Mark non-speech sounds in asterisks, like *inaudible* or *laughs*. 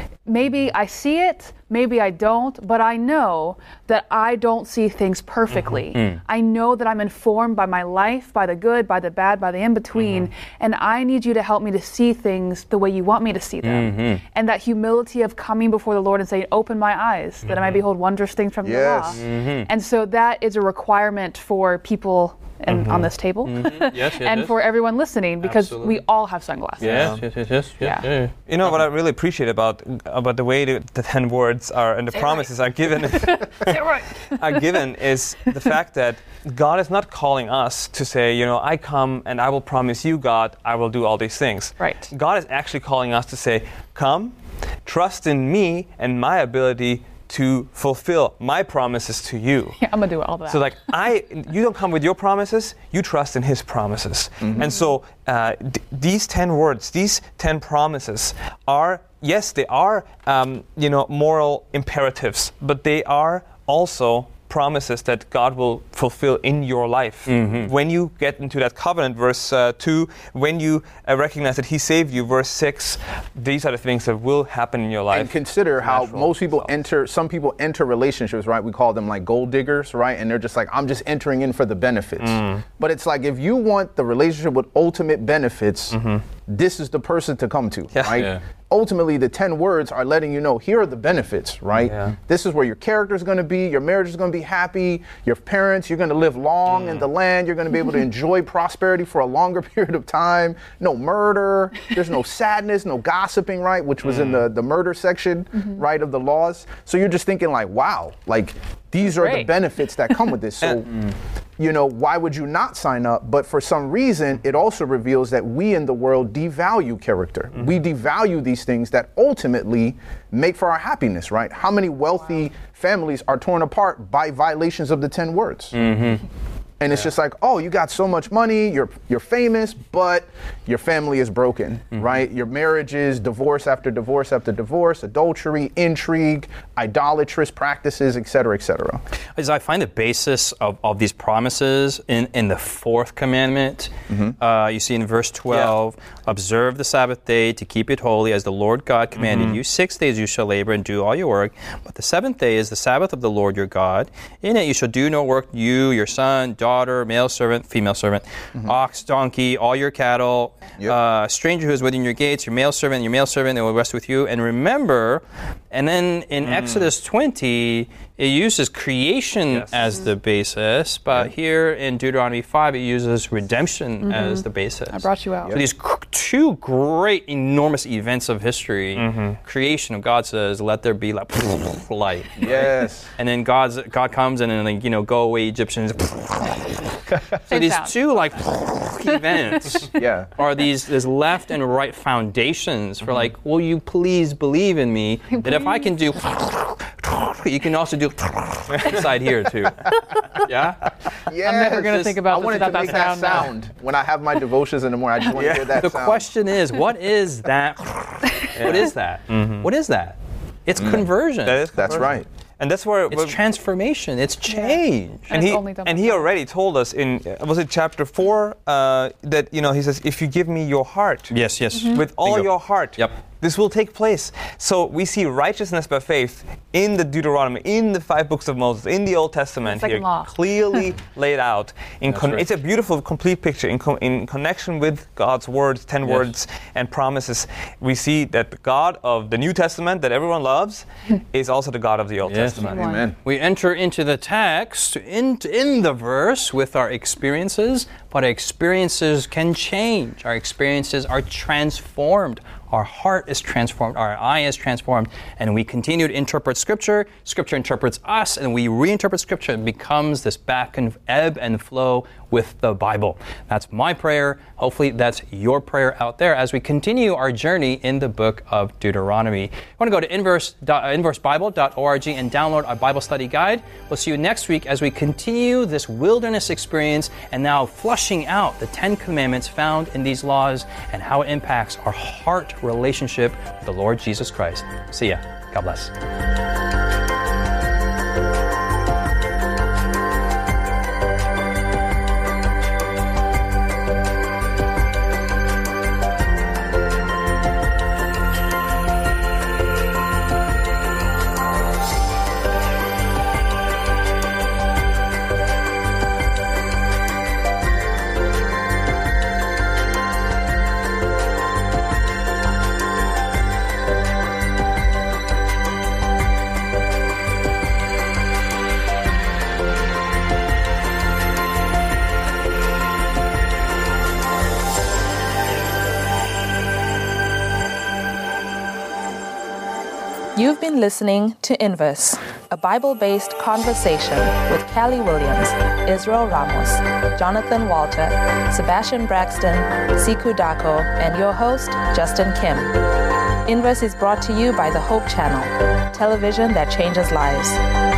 maybe I see it, maybe I don't, but I know that I don't see things mm-hmm. perfectly. Mm. I know that I'm informed by my life, by the good, by the bad, by the in between, mm-hmm. and I need you to help me to see things the way you want me to see them. Mm-hmm. And that humility of coming before the Lord and saying, Open my eyes, that I might behold wondrous things from Yes. the law. And so that is a requirement for people and on mm-hmm. this table mm-hmm. *laughs* Yes, yes, and yes. for everyone listening because Absolutely. we all have sunglasses. Yes, yes, yes, yes, yes, Yeah. You know what I really appreciate about about the way the, the ten words are and the promises are given *laughs* *laughs* are given is the fact that God is not calling us to say, you know, I come and I will promise you, God, I will do all these things. Right. God is actually calling us to say, come, trust in me and my ability to fulfill my promises to you. *laughs* Yeah, I'm gonna do all that. So like I, you don't come with your promises. You trust in His promises. And so uh, d- these ten words, these ten promises, are yes, they are um, you know moral imperatives, but they are also promises that God will fulfill in your life. When you get into that covenant, verse uh, 2, when you uh, recognize that He saved you, verse 6, these are the things that will happen in your life. and consider how most people results. enter some people enter relationships right we call them like gold diggers right and they're just like i'm just entering in for the benefits Mm. but it's like if you want the relationship with ultimate benefits this is the person to come to Mm-hmm. Yeah. right Yeah. Ultimately the 10 words are letting you know here are the benefits right? Yeah. this is where your character is going to be your marriage is going to be happy your parents you're going to live long in the Mm. land you're going to be able to *laughs* enjoy prosperity for a longer *laughs* period of time. No murder there's no sadness no gossiping right? Which was in the, the murder section right of the laws. So you're just thinking like wow like these are the benefits that come with this. *laughs* So mm. you know why would you not sign up? But for some reason it also reveals that we in the world devalue character. Mm-hmm. We devalue these things that ultimately make for our happiness right? How many wealthy families are torn apart by violations of the 10 words mm-hmm. And it's just like, oh, you got so much money, you're you're famous, but your family is broken, right? Your marriage is divorce after divorce after divorce, adultery, intrigue, idolatrous practices, et cetera, et cetera. is I find the basis of, of these promises in, in the fourth commandment. Uh, you see in verse 12, observe the Sabbath day to keep it holy as the Lord God commanded you. Six days you shall labor and do all your work, but the seventh day is the Sabbath of the Lord your God. In it you shall do no work, you, your son, daughter, male servant, female servant, ox, donkey, all your cattle, Yep. uh, stranger who is within your gates, your male servant, your male servant, they will rest with you. And remember, and then in hmm. Exodus 20, it uses creation Yes. as the hmm. basis, but here in Deuteronomy 5, it uses redemption mm-hmm. as the basis. I brought you out. So these c- two great, enormous events of history, mm-hmm. creation of God says, "Let there be like *laughs* light," Yes. and then God's God comes in and like you know, go away Egyptians. *laughs* so Same these sound. two like *laughs* events Yeah. are these this left and right foundations for mm-hmm. like, will you please believe in me that if I can do, you can also do inside here too. *laughs* Yeah. Yes. I'm never gonna Just- think about I this wanted to without make that that sound. sound when I have my devotions in the morning. I just want to hear that The sound. question is, what is that? *laughs* What is that? What is that? It's conversion. That is That's conversion. right. And that's where it's transformation. It's change. and it's he only done and by he God. already told us in uh, was it chapter four uh, that you know he says if you give me your heart Yes, yes. Mm-hmm. with all Bingo. your heart Yep. This will take place so we see righteousness by faith in the Deuteronomy in the five books of Moses in the Old Testament second here law. clearly *laughs* laid out in con- right. it's a beautiful complete picture in, co- in connection with God's words ten Yes. words and promises we see that the God of the New Testament that everyone loves *laughs* is also the God of the Old Yes. Testament One. Amen. We enter into the text, in, in the verse, with our experiences, but our experiences can change. Our experiences are transformed. Our heart is transformed, our eye is transformed, and we continue to interpret Scripture. Scripture interprets us, and we reinterpret Scripture. It becomes this back and ebb and flow with the Bible. That's my prayer. Hopefully, that's your prayer out there as we continue our journey in the book of Deuteronomy. You want to go to inverse, uh, inversebible.org and download our Bible study guide. We'll see you next week as we continue this wilderness experience and now flushing out the Ten Commandments found in these laws and how it impacts our heart relationship with the Lord Jesus Christ. See ya. God bless. Listening to Inverse, a Bible based conversation with Callie Williams, Israel Ramos, Jonathan Walter, Sebastien Braxton, Siku Dako, and your host, Justin Kim. Inverse is brought to you by the Hope Channel, television that changes lives.